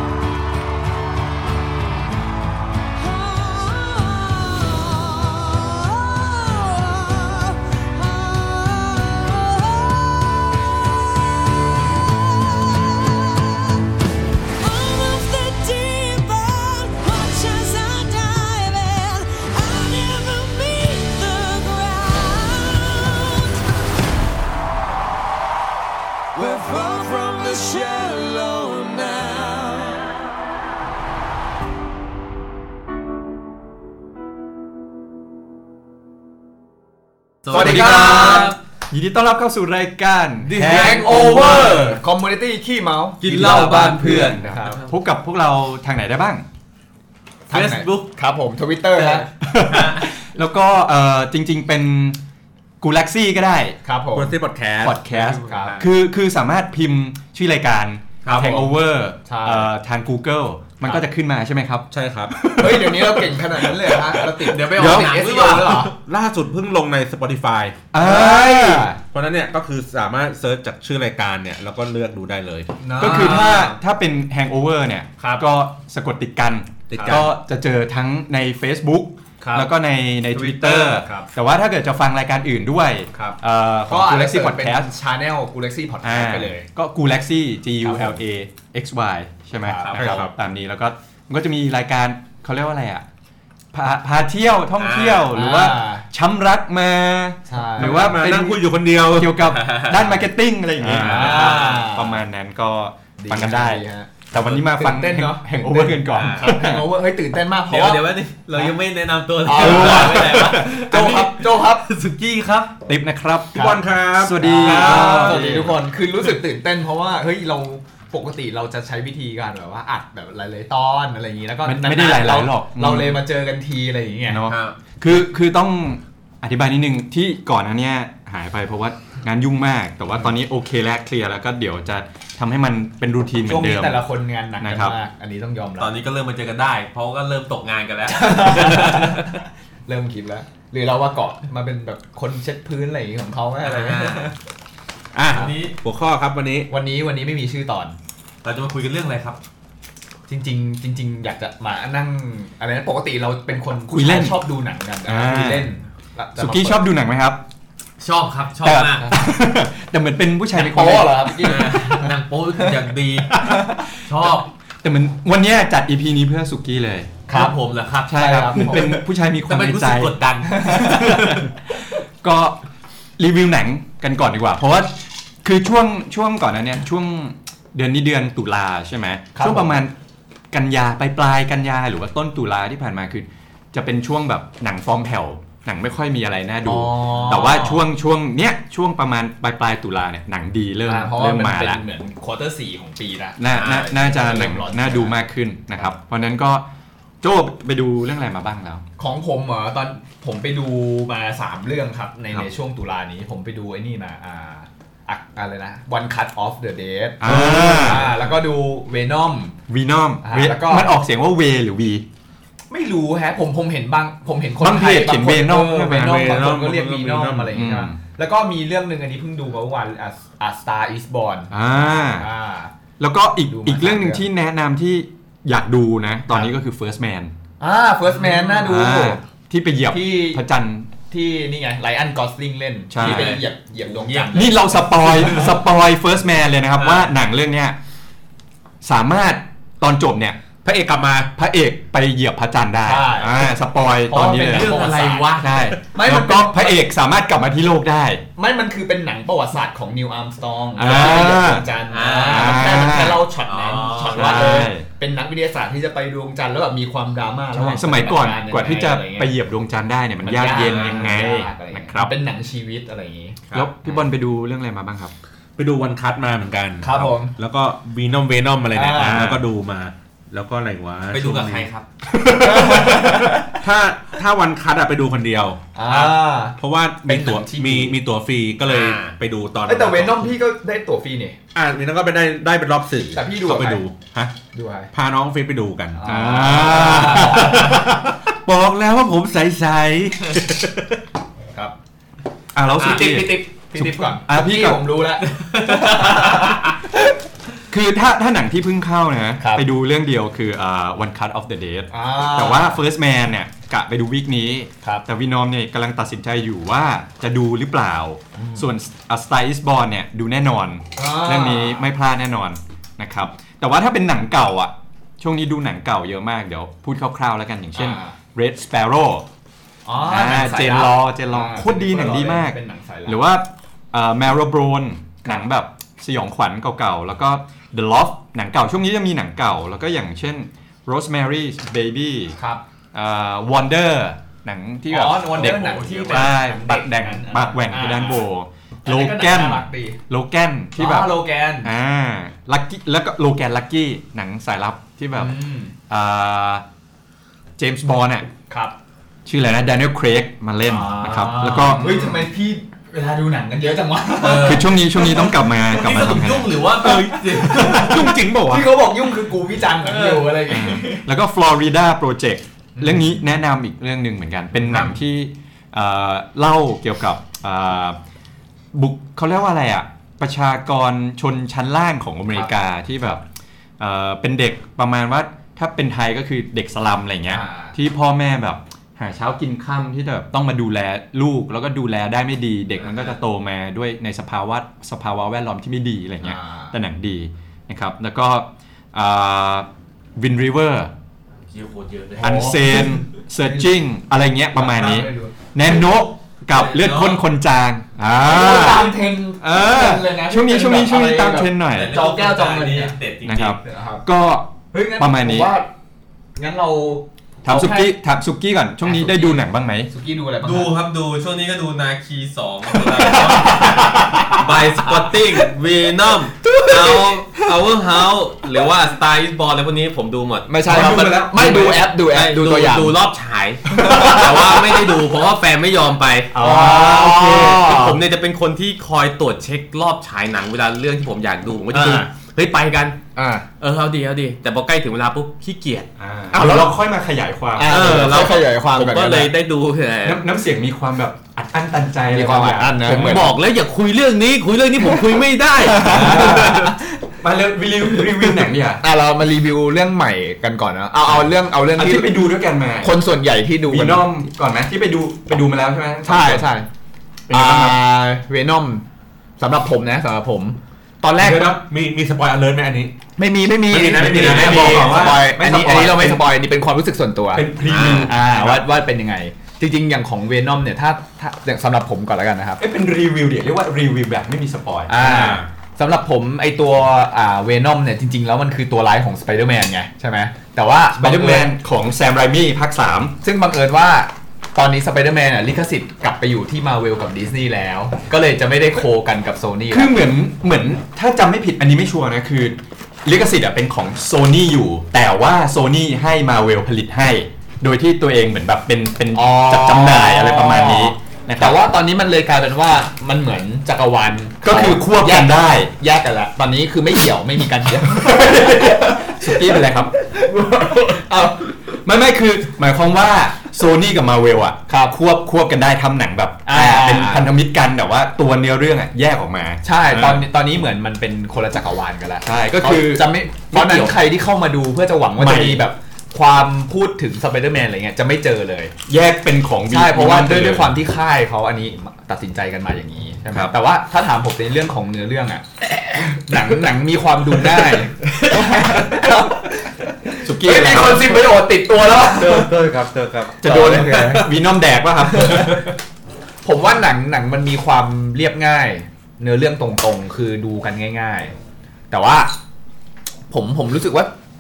We're far from the shallow now. บ ยินดีต้อนรับเข้าสู่รายการ The Hangover Hangover คอมมูนิตี้ขี้เมา กินเหล้าบ้านเพื่อน นะครับพบกับพวกเราทางไหนได้ บ้าง ทางไหน Facebook ครับผมทวิตเตอร์ฮะ แล้วก็เอ่อจริง ๆ เป็นกูแล็กซี่ก็ได้ ครับผม บนซีพอดแคสต์ พอดแคสต์ ครับ คือคือสามารถพิมพ์ชื่อรายการ ครับ Hangover ใช่ เอ่อทาง Google มันก็จะขึ้นมาใช่ไหมครับ ใช่ครับ เฮ้ย เดี๋ยวนี้เราเก่งขนาดนั้นเลยเหรอฮะเราติดเดี๋ยวไปอ เดี๋ อย ก ว ติด หนังหรือ SEO เปล่า แล้วเหรอ ล่าสุดเพิ่งลงใน Spotify เอ้ย เพราะฉะนั้นเนี่ยก็คือสามารถเซิร์ชจากชื่อรายการเนี่ย แล้วก็เลือกดูได้เลย ก็คือถ้าถ้าเป็น Hangover เนี่ย ครับ ก็สะกดติดกัน ติดกัน ก็จะเจอทั้งใน Facebook ครับ แล้วก็ในใน Twitter ครับ แต่ว่าถ้าเกิดจะฟังรายการอื่นด้วย ครับ เอ่อของ ก็ กู อาจ แล็ จะ กซี่พเปิอ ด ด เป็น แคส ชาแนลกูเล็กซี่พอดแคสต์ไปเลย ก็ Gulaxy G U L A X Y ใช่ไหม ครับ นะครับ ครับ ตามนี้แล้วก็มันก็จะมีรายการเขาเรียกว่าอะไรอ่ะพาพาเที่ยวท่องเที่ยว อ่า หรือว่า อ่า ช้ำรักมา ใช่ หรือว่า มา เป็น นั่งคุยอยู่คนเดียว เกี่ยว กับ ด้านมาร์เก็ตติ้งอะไรอย่างเงี้ย อ่า นะครับประมาณนั้นก็ฟังกันได้ ฮะ แต่วันนี้มาฟัง ตื่นเต้นเนอะ แห่งโอเวอร์กันก่อน ครับแฮงโอเวอร์เฮ้ย ตื่นเต้นมากเพ เดี๋ยวราะว่า เดี๋ยวแป๊บนึงเรายังไม่แนะนำตัวเลย เอาละโจครับโจครับ สุกี้ครับ ติ๊บนะครับ พี่บอลครับ สวัสดี ครับสวัสดี ค ทุ รั ก บ คนคือรู้สึกตื่นเต้นเพราะว่าเฮ้ยเราปกติเราจะใช้วิธีการแบบว่าอัดแบบหลายๆตอนอะไรอย่างนี้แล้วก็ มันไม่ได้หลายๆ เ หรอก เราเลยมาเจอกันทีอะไรอย่างเงี้ย เนาะ คือคือต้องอธิบายนิดนึงที่ก่อนหนั้านเนี่ยหายไปเพราะว่างานยุ่งมาก แต่ว่าตอนนี้โอเคแล้วเคลียร์แล้วก็เดี๋ยวจะทำให้มันเป็นรูทีนเหมื ช่ว อง นเดิ นี้ ม แต่ละคนงานหนักกัน นะครับ มาก อันนี้ต้องยอมรั ต บ อนนี้ก็เริ่มมาเจอกันได้ เพราะก็เริ่มตกงานกันแล้ว เริ่มคิดแล้ว หรือเราว่าเกาะมาเป็นแบบคนเช็ดพื้นอะไรอย่างงี้ของเขาไหมอะไรเงี้ย อ่ะ วันนี้ หัวข้อครับวันนี้ วันนี้วันนี้ไม่มีชื่อตอน เราจะมาคุยกันเรื่องอะไรครับ จริง ๆ จริง ๆ อยากจะมานั่งอะไรนะปกติเราเป็นคน คุยเล่น ชอบดูหนังกัน อ่า คุยเล่น สุกี้ชอบดูหนังไหมครับ ชอบครับ ชอบ มาก แต่เหมือนเป็นผู้ชายเป็นคน โป๊ะเหรอครับพี่ หนังโป๊อย่างดี ชอบ แต่เหมือนวันเนี้ยจัด EP นี้เพื่อสุกี้เลย ครับผมเหรอครับ ใช่ครับเหมือนเป็นผู้ชายมีควา แต่ ม มัน ใน รู้ ใจ สึกกดดัน ก็รีวิวหนังกันก่อนดีกว่า เพราะว่าคือช่วงช่วงก่อนนั้นเนี่ยช่วงเดือนนี้เดือนตุลาใช่ไหมช่วงประมาณกันยาปลายปลายกันยาหรือว่าต้นตุลาที่ผ่านมาคือ จะเป็นช่วงแบบหนังฟอร์มแผ่วหนังไม่ค่อยมีอะไรน่าดู อ๋อ แต่ว่าช่วงช่วงเนี้ยช่วงประมาณปลายปลายตุลาเนี่ยหนังดีเริ่ม อ่าเพราะว่า เริ่ม มัน มา เป็น แล้ว เหมือนควอเตอร์สี่ของปีละ น่าน่าน่าจะห เริ่ นัง มร้อ น่าดูมากขึ้นนะครับเพราะฉะนั้นก็โจ้ไปดูเรื่องอะไรมาบ้างแล้ว ของผมเหรอตอนผมไปดูมาสามเรื่องครับ ใน ครับ ในช่วงตุลานี้ผมไปดูไอ้นี่มาอ่าอักอะไรนะ One Cut Off the Dead อ่า อ่าแล้วก็ดูเวนอม วีนอม อ่าแล้วก็ มันออกเสียงว่าเวหรือวี ไม่รู้แฮะผมผมเห็นบางผมเห็นคน บางเพจเขียน Venom ใช่ไหม เวนอม Venom บางคนก็เรียกวีนอ Venom มอะไรอย่างเงี้ย อืม แล้วก็มีเรื่องหนึ่งอันนี้เพิ่งดูมาเมื่อวานอ่ะอ่ะ Star is Born อ่า อ่า แล้วก็อีก ดูมา อีกเรื่องหนึ่ง สามเรื่อง ที่แนะนำที่อยากดูนะ ตอนนี้ก็คือ First Man อ่า First Man น่าดู อ่าที่ไปเหยียบ ที่ พระจันทร์ ที่นี่ไงไลอันกอสลิงเล่น ใช่ ที่เป็นเหยียบเหยียบดวงจันทร์ นี่เราสปอยสปอย First Man เลยนะครับ อ่า ว่าหนังเรื่องเนี้ยสามารถตอนจบเนี่ย พระเอกกลับมา พระเอกไปเหยียบพระจันทร์ได้อ่าสปอยตอนนี้เลย เรื่องอะไรวะ ใช่ ไม่ แล้ มั วน ก็ เป็น พระเอกสามารถกลับมาที่โลกได้ ไม่มันคือเป็นหนังประวัติศาสตร์ของนิวอาร์มสตอง อ่า ที่เป็นเหยียบดวงจันทร์ อ่า อ่าแค่แค่เล่าช็อตนั้น อ๋อ ช็อตว่าเออ ใช่ เป็นนักวิทยาศาสตร์ที่จะไปดวงจันทร์แล้วแบบมีความดราม่าระหว่าง สมัยก่อน ปฏิบัติร กว่าที่จะ ยังงอรเงี้ย ไปเหยียบดวงจันทร์ได้เนี่ยมันยากเย็นยังไงนะครับ เป็นหนังชีวิตอะไรอย่างนี้ แล้วพี่บอลไปดูเรื่องอะไรมาบ้างครับ ไปดูวันคัทมาเหมือนกัน ครับผม แล้วก็วีนอมเวนอมอะไรเนี่ย อ่า แล้วก็ดูมา แล้วก็อะไรวะ ไปดูกับ ช่วงนี้ ใครครับ ถ้าถ้าวันคัทอะไปดูคนเดียว อ่า เพราะว่ามีตั๋ว เป็นหนังที่ มี ดี มีตั๋วฟรีก็เลยไปดูตอน เอ้ยแต่เวนอมพี่ก็ได้ตั๋วฟรีนี่ อ่ะเวนอมก็ไปได้ได้เป็นรอบสื่อ แต่พี่ดู เข้าไป กับใคร ดูฮะ ดูไว้ พาน้องฟิตไปดูกัน อ่า บอกแล้วว่าผมใส ครับ ๆอ่ะเราสุ พี่ ด ติ๊ ที่ บพี่ติ๊บพี่ติ๊บก่อน อ่ะพี่ก่อน ผมรู้แล้ว คือถ้าถ้าหนังที่เพิ่งเข้านะครับ ไปดูเรื่องเดียวคืออ่า One Cut of the Dead อ่ แต่ว่า First Man เนี่ยกะไปดูวีคนี้ ครับ แต่วีนอมเนี่ยกำลังตัดสินใจอยู่ว่าจะดูหรือเปล่า ส่วน A Star Is Born เนี่ยดูแน่นอน อ่า เรื่องนี้ไม่พลาดแน่นอนนะครับ แต่ว่าถ้าเป็นหนังเก่าอ่ะ ช่วงนี้ดูหนังเก่าเยอะมาก เดี๋ยวพูดคร่าวๆแล้วกันอย่างเช่น Red Sparrow อ๋อ อ่า หงสาย เจน บ รอเจนรอโคตรดีหนังดีมาก เป็นหนังสายลับ หรือว่าแมรโบรนหนังแบบสยองขวัญเก่าๆ แล้วก็ The Loft หนังเก่าช่วงนี้จะมีหนังเก่า แล้วก็อย่างเช่น Rosemary's Baby ครับ อ่า Wonder หนังที่แบบ อ๋อ Wonder เด็ก หนังที่ ใช่ แบบ ปากแดง หนังเด็ก ปากแหว่ง อ่า ไปด้านโบ อั โล น แกน น่ารักดี โลแกนที่แบบ อ๋อโลแกน อ่าลักกี้แล้วก็โลแกนลักกี้หนังสายลับที่แบบ อืม เจมส์บอลน่ะ ครับ ชื่ออะไรนะแดเนียลครกมาเล่นนะครับแล้วก็ เฮ้ยทำไมพี่เวลาดูหนังกันเยอะจังวะ คือช่วงนี้ช่วงนี้ต้องกลับมากลับ นี่ มา สรุป ทำงาน ยุ่งหรือว่า ยุ่งจริงเปล่าวะ พี่เขาบอกยุ่งคือกูวิจารณ์หนังอยู่อะไรอย่างเงี้ย แล้วก็ Florida Project เรื่องนี้แนะนำอีกเรื่องหนึ่งเหมือนกัน เป็นหนังที่เอ่อเล่าเกี่ยวกับเอ่อบุคเขาเรียกว่าอะไรอ่ะ ประชากรชนชั้นล่างของอเมริกาที่แบบเอ่อเป็นเด็กประมาณว่าถ้าเป็นไทยก็คือเด็กสลัมอะไรเงี้ย อ่า ที่พ่อแม่แบบหาเช้ากินค่ำที่แบบต้องมาดูแลลูกแล้วก็ดูแลได้ไม่ดี เด็กมันก็จะโตมาด้วยในสภาวะสภาวะแวดล้อมที่ไม่ดีอะไรเงี้ย อ่า แต่หนังดีนะครับ แล้วก็วินริเวอร์ เยอะโคตรเยอะเลย อันเซนเซ a ร์จิ g งอะไรเงี้ยประมาณนี้ แนนโนะกับเลือดข้นคนจางอ่า ตามเทรนด์ เออ เลยนะ ช่วงนี้ช่วงนี้ช่วงนี้ตามเทรน ด์ ด์หน่อย จอแก้วจอเงินเนี่ย เด็ดจริงๆ นะครับ นะครับ ก็ เฮ้ยงั้น ประมาณนี้ ผว่างั้นเรา ถามสุกี้ถามสุกี้ก่อน ช่วงนี้ได้ดูหนังบ้างไหม สุกี้ดูอะไรบ้าง ดูครับดูช่วงนี้ก็ดูนาคีสองบายสปอตติ้งวีนอมเอาเอาเฮาหรือว่าสไตล์บอลอะไรพวกนี้ผมดูหมด ไม่ใช่ครับ ไม่ดูแอปดูแอปดูตัวอย่าง ดูรอบฉาย แต่ว่าไม่ได้ดูเพราะว่าแฟนไม่ยอมไป อ๋อโอเค ผมเนี่ยจะเป็นคนที่คอยตรวจเช็ครอบฉายหนังเวลาเรื่องที่ผมอยากดูผมก็จะดู อ่า เฮ้ยไปกัน อ่า เออเอาดีเอาดี แต่พอใกล้ถึงเวลาปุ๊บขี้เกียจ อ้าวแล้วเราค่อยมาขยายความ เออเรา ขยายความ ผม กัน ก็ นะ เลยได้ดูแต่ น้ำน้ำเสียงมีความแบบอัดอั้นตันใจะไร มีความอัดอั้นนะ ผม ผ เหมื ม อน บอกแล้วอย่าคุยเรื่องนี้คุยเรื่องนี้ผมคุยไม่ได้ มาเร็วรีวิวรีวิวหนังดีกว่า อ่ะเรามารีวิวเรื่องใหม่กันก่อนนะเอาเอาเรื่องเอาเรื่อง อัน ที่ ที่ไปดูด้วยกันมา คนส่วนใหญ่ที่ดู วี กัน นอมก่อนไหมที่ไปดูไปดูมาแล้วใช่ไหม ใช่ใช่ เป็น อ่า ยังไงบ้างครับ เวนอมสำหรับผมนะสำหรับผม ตอนแรก เดี๋ยวนะมีมีสปอยล์อเลิร์ไหมอันนี้ ไม่มีไม่มี ไม่มีนะไม่มีนะ ไม่ บ มี อกก่อน ส ว่า ปอย ไม่ อันสปอยนี้อันนี้เราไม่สปอยอันนี่เป็นความรู้สึกส่วนตัว เป็นพรีวิว อ่าว่าว่าเป็นยังไง จริง ๆ อย่างของเวนอมเนี่ยถ้าถ้าอย่างสำหรับผมก่อนแล้วกันนะครับ เอ้ยเป็นรีวิวเดี๋ยวเรียกว่ารีวิวแบบไม่มีสปอย อ่าสำหรับผมไอตัวอ่าเวนอมเนี่ยจริง ๆ แล้วมันคือตัวร้ายของสไปเดอร์แมนไงใช่ไหมแต่ว่า บัลเดอร์แมนของแซมไรมี่ภาคสาม ซึ่งบังเอิญว่าตอนนี้สไปเดอร์แมนอ่ะลิขสิทธิ์กลับไปอยู่ที่มาเวลกับดิสนีย์แล้ว ก็เลยจะไม่ได้โคกันกับโซนี่ คือเหมือนเหมือนถ้าจำไม่ผิดอันนี้ไม่ชัวร์นะคือลิขสิทธิ์อะเป็นของโซ n y อยู่ แต่ว่าโซ n y ให้มาเวลผลิตให้ โดยที่ตัวเองเหมือนแบบเป็นเป็นจัดจำหน่ายอะไรประมาณนี้นะครับ แต่ว่าตอนนี้มันเลยกลายเป็นว่ามันเหมือนจักรวาล ก็คือควบกันได้ แยกกันละตอนนี้คือไม่เหี่ยวไม่มีการเหี่ยว สุกี้เป็นไรครับ เอาไม่ไม่คือ หมายความว่าโซนี่กับมาเวลอ่ะครับควบควบกันได้ทำหนังแบบ อ่า เป็นพันธมิตรกันแต่ว่าตัวเนื้อเรื่องอ่ะแยกออกมา ใช่ตอนนี้ตอนนี้เหมือนมันเป็นคนละจักรวาลกันแล้ว ใช่ก็คือ จะไม่เพ ไม่ ราะฉะ เกี่ยวนั้น ใครที่เข้ามาดูเพื่อจะหวังว่า ไม่ จะมีแบบความพูดถึงสไปเดอร์แมนอะไรเงี้ยจะไม่เจอเลย แยกเป็นของ ใช่ เพราะว่าด้วย ล ด้วยความที่ค่ายเขาอันนี้ตัดสินใจกันมาอย่างนี้ใช่ไหม ครับ แต่ว่าถ้าถามผมในเรื่องของเนื้อเรื่องอะ หนังหนังมีความดูได้ สุกี้ เฮ้ยมีคนซิมประโยชน์ติดตัวแล้ว เตอร์เตอร์ครับเตอร์ครับ จะโดนวีนอมแดกป่ะครับ ผมว่าหนังหนังมันมีความเรียบง่าย เนื้อเรื่องตรงๆ คือดูกันง่าย ๆ แต่ว่าผมผมรู้สึกว่า